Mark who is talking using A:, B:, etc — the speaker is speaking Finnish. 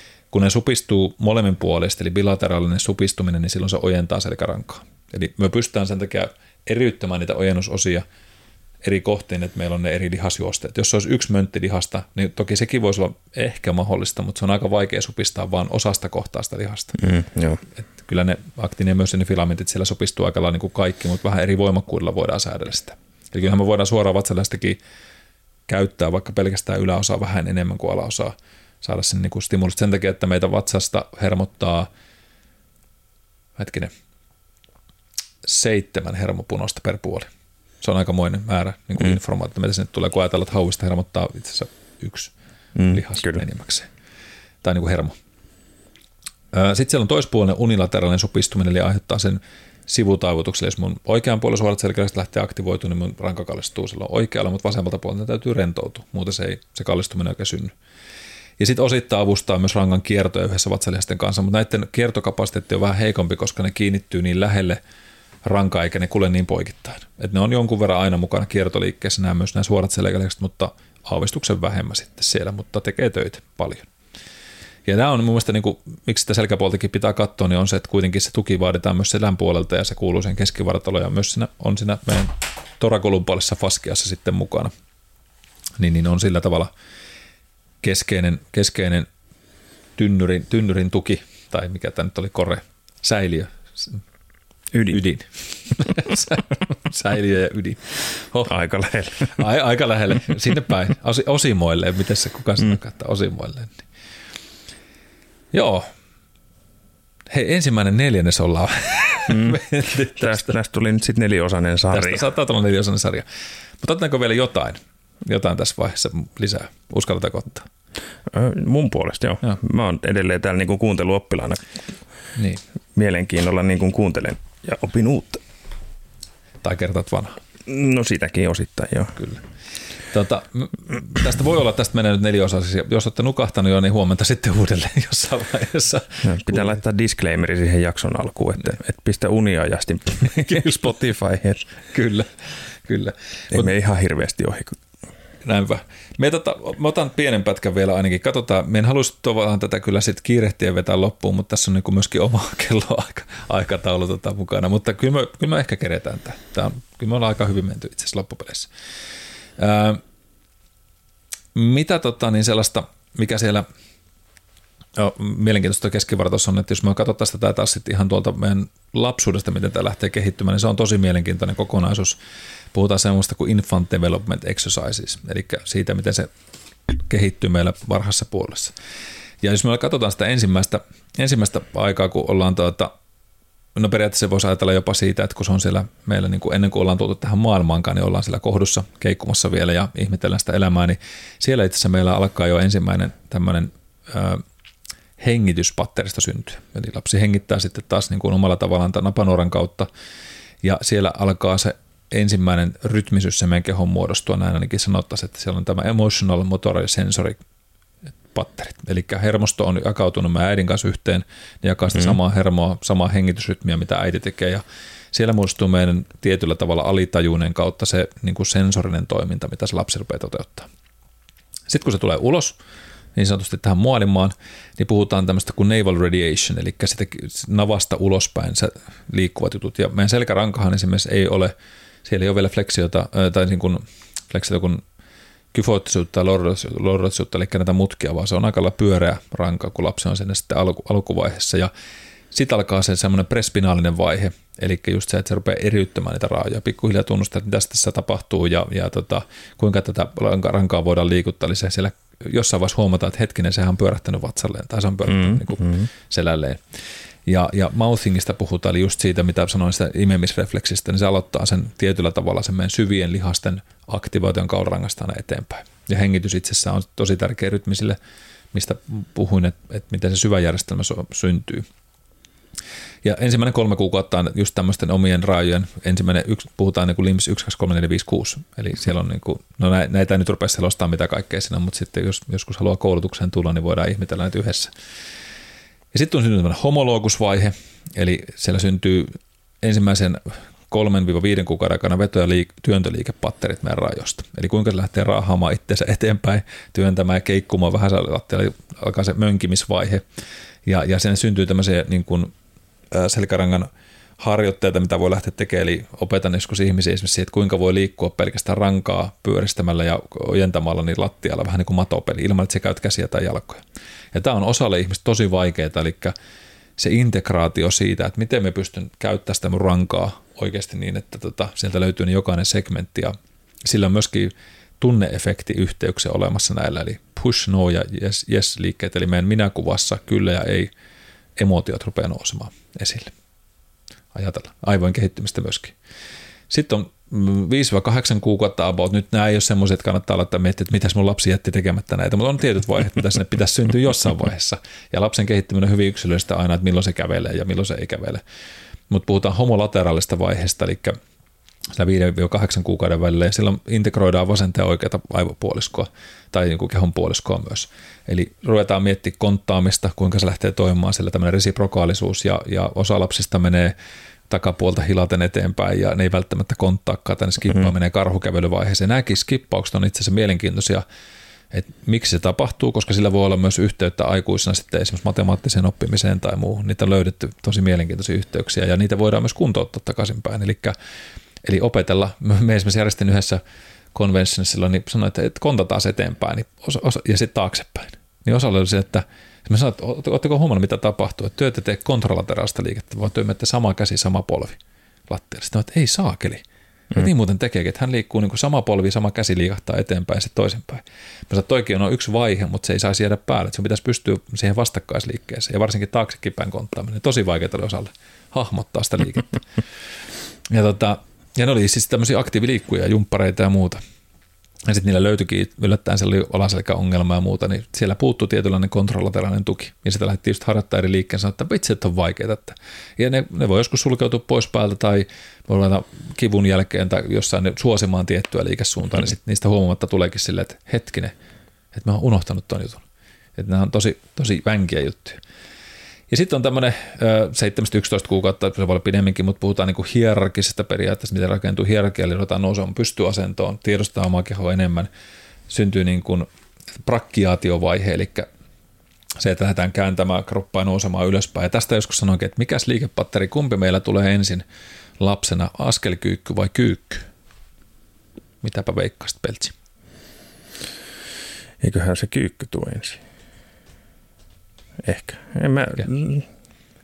A: kun ne supistuu molemmin puolesta, eli bilateraalinen supistuminen, niin silloin se ojentaa selkärankaa. Eli me pystytään sen takia eriyttämään niitä ojennusosia eri kohtiin, että meillä on ne eri lihasjuosteet. Jos se olisi yksi möntti lihasta, niin toki sekin voisi olla ehkä mahdollista, mutta se on aika vaikea supistaa vain osasta kohtaa sitä lihasta.
B: Mm, joo.
A: Et kyllä ne aktiini ja ne filamentit siellä sopistuu aika lailla niin kuin kaikki, mutta vähän eri voimakkuudella voidaan säädellä sitä. Eli kyllähän me voidaan suoraan vatsalästäkin käyttää vaikka pelkästään yläosaa vähän enemmän kuin alaosaa, saada sen niin stimulista sen takia, että meitä vatsasta hermottaa, hetkinen, seitsemän hermopunosta per puoli. Se on aikamoinen määrä niin kuin mm. informaatiota, mitä sinne tulee, kun ajatellaan, että hauista hermottaa itse asiassa yksi mm, lihas kyllä. enimmäkseen. Tai niin kuin hermo. Sitten siellä on toispuolinen unilateraalinen supistuminen, eli aiheuttaa sen sivutaivutukselle. Jos mun oikean puolen suorat selkälästä lähtee aktivoitumaan, niin mun ranka kallistuu silloin oikealla, mutta vasemmalta puolelta täytyy rentoutua. Muuten se, ei, se kallistuminen oikein synny. Ja sitten osittain avustaa myös rangan kiertoja yhdessä vatsalihasten kanssa, mutta näiden kiertokapasiteetti on vähän heikompi, koska ne kiinnittyy niin lähelle rankaa eikä ne kulje niin poikittain. Et ne on jonkun verran aina mukana kiertoliikkeessä nämä myös nämä suorat selkälihakset, mutta aavistuksen vähemmän sitten siellä, mutta tekee töitä paljon. Ja tämä on mun mielestä, niin kuin, miksi sitä selkäpuoltakin pitää katsoa, niin on se, että kuitenkin se tuki vaaditaan myös selän puolelta ja se kuuluu sen keskivartaloon ja myös siinä, on siinä meidän torakolun puolessa faskiassa sitten mukana. Niin, niin on sillä tavalla keskeinen, keskeinen tynnyrin, tynnyrin tuki, tai mikä tämä nyt oli, kore, säiliö,
B: Ydin.
A: ydin. Säiliö ja ydin.
B: Oh. Aika lähelle.
A: A, aika lähelle. Sinne päin. Osi, osimoilleen. Miten se kuka sanoo, mm. osimoilleen. Niin. Joo. Hei, ensimmäinen neljännes ollaan
B: mm. tästä. tästä tuli nyt sitten neliosainen sarja.
A: Tästä saattaa tulla neliosainen sarja. Mutta otetaanko vielä jotain? Jotain tässä vaiheessa lisää? Uskalletaanko ottaa?
B: Mun puolesta joo. joo. Mä oon edelleen täällä niinku kuunteluoppilaana. Niin. Mielenkiinnolla niin kuin kuuntelen ja opin uutta.
A: Tai kertat vanhaa.
B: No sitäkin osittain, joo.
A: Kyllä. Tota, tästä voi olla, tästä menee nyt neliosaisesti. Jos olette nukahtanut jo, niin huomenta sitten uudelleen jossain vaiheessa.
B: No, pitää laittaa disclaimeri siihen jakson alkuun, että, että pistä uniajasti Spotify.
A: kyllä, kyllä.
B: Ei Mut, me ihan hirveästi ohi.
A: Näinpä. Me, tota, mä otan pienen pätkän vielä ainakin. Katsotaan, me en halua tavallaan tätä kyllä sitten kiirehtiä vetää loppuun, mutta tässä on niin myöskin oma kelloaika aikataulu tota mukana. Mutta kyllä me, kyllä me ehkä keretään tämä. tämä on, kyllä me ollaan aika hyvin menty itse asiassa loppupeleissä. Ää, mitä tota, niin sellaista, mikä siellä No, mielenkiintoista keskivartossa on, että jos me katsotaan tätä taas sitten ihan tuolta meidän lapsuudesta, miten tämä lähtee kehittymään, niin se on tosi mielenkiintoinen kokonaisuus. Puhutaan semmoista kuin infant development exercises, eli siitä, miten se kehittyy meillä varhassa puolessa. Ja jos me katsotaan sitä ensimmäistä, ensimmäistä aikaa, kun ollaan tuota, no periaatteessa voisi ajatella jopa siitä, että kun se on siellä meillä niin kuin ennen kuin ollaan tultu tähän maailmaankaan, niin ollaan siellä kohdussa keikkumassa vielä ja ihmetellään sitä elämää, niin siellä itse asiassa meillä alkaa jo ensimmäinen tämmöinen hengityspatterista syntyä. Eli lapsi hengittää sitten taas niin kuin omalla tavallaan napanuoran kautta ja siellä alkaa se ensimmäinen rytmisyys se meidän kehon muodostua, näin ainakin sanottaisiin, että siellä on tämä emotional, motor ja sensory patterit. Eli hermosto on jakautunut meidän äidin kanssa yhteen, ne jakaa sitä mm. samaa hermoa, samaa hengitysrytmiä, mitä äiti tekee, ja siellä muodostuu meidän tietyllä tavalla alitajuinen kautta se niin kuin sensorinen toiminta, mitä se lapsi rupeaa toteuttaa. Sitten kun se tulee ulos, niin sanotusti tähän maailmaan, niin puhutaan tämmöistä kuin naval radiation, eli sitä navasta ulospäin liikkuvat jutut. Ja meidän selkärankahan esimerkiksi ei ole, siellä ei ole vielä fleksiota, tai niin kuin fleksiota kuin kyfoottisuutta ja lordottisuutta, eli näitä mutkia, vaan se on aika pyöreä ranka, kun lapsi on sinne sitten alku, alkuvaiheessa. Ja sitten alkaa se semmoinen prespinaalinen vaihe, eli just se, että se rupeaa eriyttämään niitä raajoja, pikkuhiljaa tunnustaa, että mitä tässä tapahtuu ja, ja tota, kuinka tätä rankaa voidaan liikuttaa, eli se siellä jossain vaiheessa huomata, että hetkinen, sehän on pyörähtänyt vatsalleen tai se on pyörähtänyt mm, niin kuin mm. selälleen. Ja, ja mouthingista puhutaan, eli just siitä, mitä sanoin sitä imemisrefleksistä, niin se aloittaa sen tietyllä tavalla sen meidän syvien lihasten aktivaation kaurangasta aina eteenpäin. Ja hengitys itsessään on tosi tärkeä rytmi sille, mistä puhuin, että, että miten se syvä järjestelmä syntyy. Ja ensimmäinen kolme kuukautta on just tämmöisten omien raajojen, ensimmäinen yksi, puhutaan niin kuin LIMS 1, 2, 3, 4, 5, 6. Eli siellä on niin kuin, no näitä ei nyt rupea selostaa mitä kaikkea siinä, mutta sitten jos joskus haluaa koulutukseen tulla, niin voidaan ihmetellä näitä yhdessä. Ja sitten on syntynyt tämmöinen homologusvaihe, eli siellä syntyy ensimmäisen 3-5 kuukauden aikana veto- ja liik- työntöliikepatterit meidän rajoista. Eli kuinka se lähtee raahaamaan itseensä eteenpäin, työntämään ja keikkumaan vähän lattialla, alkaa se mönkimisvaihe. Ja, ja sen syntyy tämmöisiä niin kuin selkärangan harjoitteita, mitä voi lähteä tekemään, eli opetan joskus ihmisiä esimerkiksi että kuinka voi liikkua pelkästään rankaa pyöristämällä ja ojentamalla niin lattialla, vähän niin kuin matopeli, ilman että sä käyt käsiä tai jalkoja. Ja tämä on osalle ihmistä tosi vaikeaa, eli se integraatio siitä, että miten me pystyn käyttämään sitä mun rankaa oikeasti niin, että tota, sieltä löytyy niin jokainen segmentti ja sillä on myöskin tunneefektiyhteyksiä olemassa näillä, eli push, no ja yes, yes liikkeet, eli meidän minäkuvassa kyllä ja ei emotiot rupeaa nousemaan esille. Ajatella. Aivojen kehittymistä myöskin. Sitten on 5-8 kuukautta about. Nyt nämä ei ole semmoisia, että kannattaa laittaa miettiä, että mitäs mun lapsi jätti tekemättä näitä, mutta on tietyt vaiheet, mitä sinne pitäisi syntyä jossain vaiheessa. Ja lapsen kehittyminen on hyvin yksilöllistä aina, että milloin se kävelee ja milloin se ei kävele. Mutta puhutaan homolateraalista vaiheesta, eli sillä 5-8 kuukauden välillä, ja silloin integroidaan vasenta ja oikeata aivopuoliskoa tai niin kuin kehon puoliskoa myös. Eli ruvetaan miettimään konttaamista, kuinka se lähtee toimimaan, sillä tämmöinen resiprokaalisuus, ja, ja osa lapsista menee takapuolta hilaten eteenpäin, ja ne ei välttämättä konttaakaan, tänne skippaa mm-hmm. menee karhukävelyvaiheeseen. Nämäkin skippaukset on itse asiassa mielenkiintoisia, että miksi se tapahtuu, koska sillä voi olla myös yhteyttä aikuisena sitten esimerkiksi matemaattiseen oppimiseen tai muuhun. Niitä on löydetty tosi mielenkiintoisia yhteyksiä ja niitä voidaan myös kuntouttaa takaisinpäin. Eli, eli opetella, me esimerkiksi järjestin yhdessä silloin, niin sanoin, että, että kontataan eteenpäin niin osa, osa, ja sitten taaksepäin. Niin osalle oli se, että mä sanoin, että oletteko huomannut, mitä tapahtuu, että työtä tee kontralateraalista liikettä, vaan työmme sama käsi, sama polvi lattialla. Sitten että ei saakeli. Mm. niin muuten tekeekin, että hän liikkuu niin kuin sama polvi, sama käsi liikahtaa eteenpäin ja sitten toisinpäin. Mä sanoin, että toikin on yksi vaihe, mutta se ei saisi jäädä päälle. Että se pitäisi pystyä siihen vastakkaisliikkeeseen ja varsinkin taaksekin päin konttaaminen. Tosi vaikeaa osalle hahmottaa sitä liikettä. ja, tota, ja ne oli siis tämmöisiä aktiiviliikkuja, jumppareita ja muuta ja sitten niillä löytyikin yllättäen se oli ongelma ja muuta, niin siellä puuttuu tietynlainen kontrollateraalinen tuki. Ja sitä lähdettiin just harjoittaa eri liikkeen sanoa, että vitsi, että on vaikeaa. Että. Ja ne, ne voi joskus sulkeutua pois päältä tai voi olla kivun jälkeen tai jossain suosimaan tiettyä liikesuuntaa, niin sitten niistä huomaamatta tuleekin silleen, että hetkinen, että mä oon unohtanut ton jutun. Että nämä on tosi, tosi vänkiä juttuja. Ja sitten on tämmöinen 7-11 kuukautta, se voi olla pidemminkin, mutta puhutaan niin kuin hierarkisesta periaatteesta, miten rakentuu hierarkia, eli ruvetaan nousemaan pystyasentoon, tiedostaa omaa kehoa enemmän, syntyy niin kuin prakkiaatiovaihe, eli se, että lähdetään kääntämään kroppaa nousemaan ylöspäin. Ja tästä joskus sanoinkin, että mikäs liikepatteri, kumpi meillä tulee ensin lapsena, askelkyykky vai kyykky? Mitäpä veikkasit, Peltsi?
B: Eiköhän se kyykky tuo ensin. Ehkä. En mä,